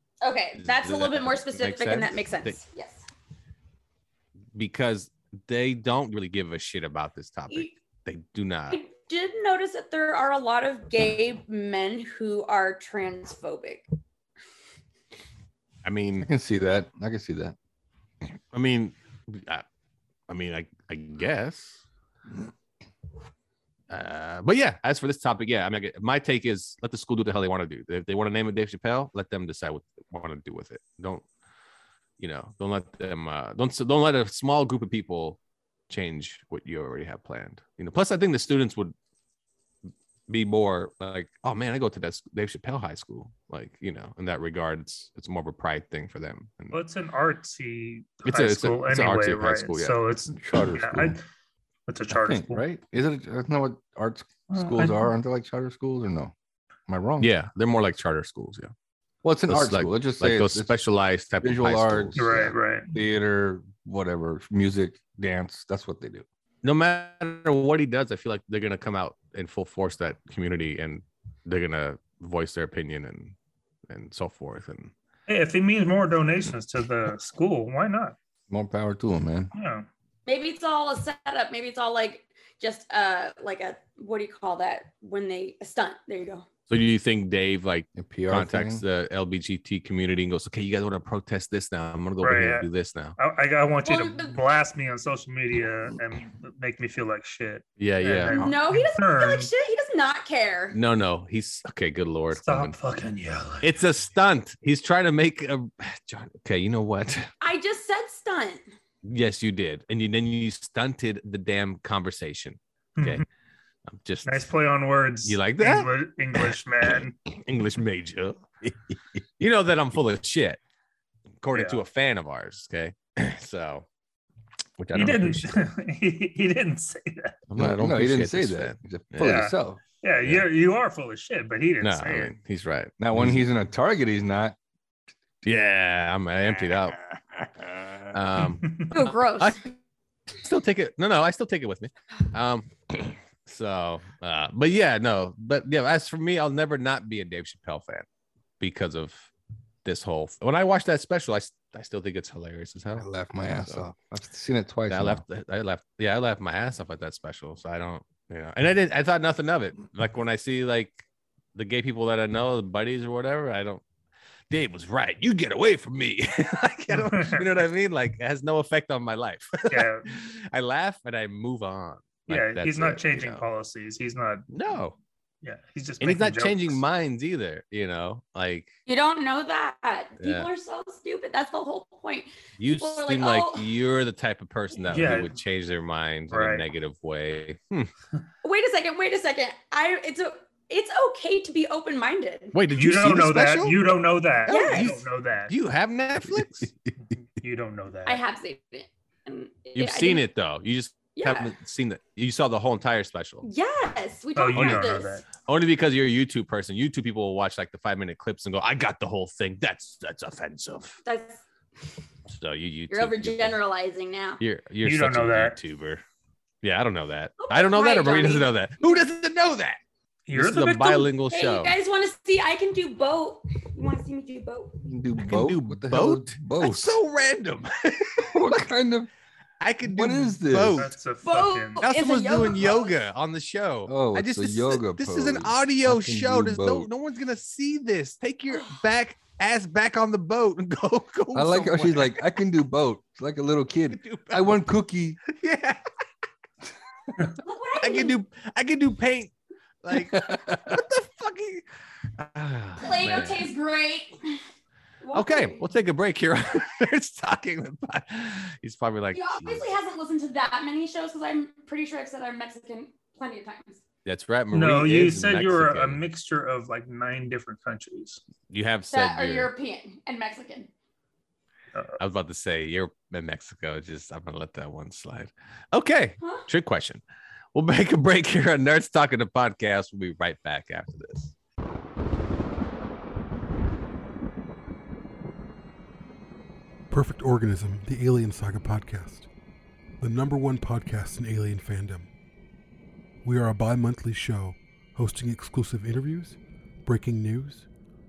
okay, Does that's a that little bit more make specific, and that makes sense? sense. They- yes. because they don't really give a shit about this topic. uh, You- They do not. I did notice that there are a lot of gay men who are transphobic. I I mean, can see that. I can see that. I mean, I, I mean, I, I guess. Uh, but yeah, as for this topic, yeah, I mean, I get- my take is let the school do what the hell they want to do. If they want to name it Dave Chappelle, let them decide what they want to do with it. Don't, you know, don't let them, uh, don't don't let a small group of people change what you already have planned. You know, plus I think the students would be more like, oh man, I go to that sc- Dave Chappelle high school. Like, you know, in that regard, it's it's more of a pride thing for them. And- Well, it's an artsy It's high a- it's a- school it's an anyway, artsy high right? school, yeah. So it's Charter yeah, school. I- it's a I charter think, school, right? Is it? That's not what art Uh, schools I- are. Aren't they like charter schools or no? Am I wrong? yeah, they're more like charter schools. Yeah. Well, it's an It's art like- school. Let's just say like those it's, it's specialized type visual of high arts. schools. Right, right. theater, whatever, music, dance. That's what they do. No matter what he does, I feel like they're gonna come out in full force that community, and they're gonna voice their opinion and and so forth. And Hey, if it means more donations to the school, why not? More power to them, man. Yeah. Maybe it's all a setup. Maybe it's all like just uh like a what do you call that when they a stunt? There you go. so, do you think Dave like A PR contacts thing. the LGBT community and goes, "Okay, you guys want to protest this now? I'm gonna go over Right, here yeah. and do this now." I, I, I want you Well, to the- blast me on social media and make me feel like shit. Yeah, yeah. Yeah. No, he doesn't feel Turn. like shit. He does not care. No, no, he's okay. Good lord, Stop woman. fucking yelling. It's a stunt. He's trying to make a John. Okay, you know what? I just said stunt. Yes, you did, and you, then you stunted the damn conversation. Okay, Mhm. I'm just Nice play on words. You like that? Engli- English man. English major. you know that I'm full of shit, according to Yeah. a fan of ours. Okay, so which I He don't didn't. appreciate. he, he didn't say that. I'm not- No, I don't no, he didn't say uh, appreciate this that. fan. He's a full of Yeah. himself. Yeah, Yeah. you're you are full of shit, but he didn't No, say I it. mean, he's right. Now, when he's in a target, he's not. yeah, I'm I emptied out. Um, Oh, gross. I still take it. No, no, I still take it with me. Um, so, uh, but yeah, no, but yeah. As for me, I'll never not be a Dave Chappelle fan because of this whole. When I watched that special, I s- I still think it's hilarious as I hell. laughed my ass So- off. I've seen it twice. I now. left. I left. Yeah, I left my ass off at that special. So I don't. You know, and I didn't. I thought nothing of it. Like when I see like the gay people that I know, the buddies or whatever, I don't. Dave was right. You get away from me. like, I don't, you know what I mean? Like it has no effect on my life. Yeah. I laugh and I move on. Like, yeah, that's he's not it, you changing know? policies. He's not. No, Yeah, he's just and he's not making changing jokes. minds either. You know, like You don't know that. People Yeah. are so stupid. That's the whole point. you People are like, seem like, "Oh." you're the type of person that Yeah. would change their mind in a Right. negative way. Hmm. Wait a second. Wait a second. I it's a, it's okay to be open minded. Wait, did You, you, see the don't know special? that. You don't know that. No, You you- don't know that. Do you have Netflix? You don't know that. I have seen it. And You've I seen didn't- it though. You just Yeah. Mm. haven't seen it. You saw the whole entire special Yes, we Oh, talked you about don't know this. that. only because you're a YouTube person. YouTube people will watch like the five minute clips and go, "I got the whole thing." That's that's offensive. That's So you YouTube you're people. overgeneralizing now. You're you're You such don't know a that. YouTuber. Yeah, I don't know that. Oh, I don't know that, or right, Marie doesn't Johnny. know that. Who doesn't know that? You're this the is a victim. bilingual Hey, show. you guys want to see? I can do both. You want to see me do both? You can do I can boat. do what the hell is boat? boat? That's so random. what kind of? I could do What is this? both. That's a fucking. Both. Now It's a someone's doing yoga pose. yoga on the show. Oh, I it's just a this, is- yoga this is an pose. I audio can show. do There's no, both. no one's gonna see this. Take your back ass back on the boat and go. go I like how she's somewhere. like, I can do boat. It's like a little I kid. can do I want cookie. both. yeah. Look what I can do I can do paint. Like what the fucking Ah, Play-Doh man. tastes great. Okay, Why? we'll take a break here. There's talking. about- He's probably like, he obviously "Jeez." hasn't listened to that many shows because I'm pretty sure I've said I'm Mexican plenty of times. that's right. Marie No, you is said you were a Mexican. mixture of like nine different countries. You have That are said. You're, European and Mexican. I was about to say you're in Mexico. Just I'm gonna let that one slide. Okay, Huh? trick question. We'll make a break here on Nerds Talking the podcast. We'll be right back after this. Perfect Organism, the Alien Saga podcast, the number one podcast in alien fandom. We are a bi monthly show hosting exclusive interviews, breaking news,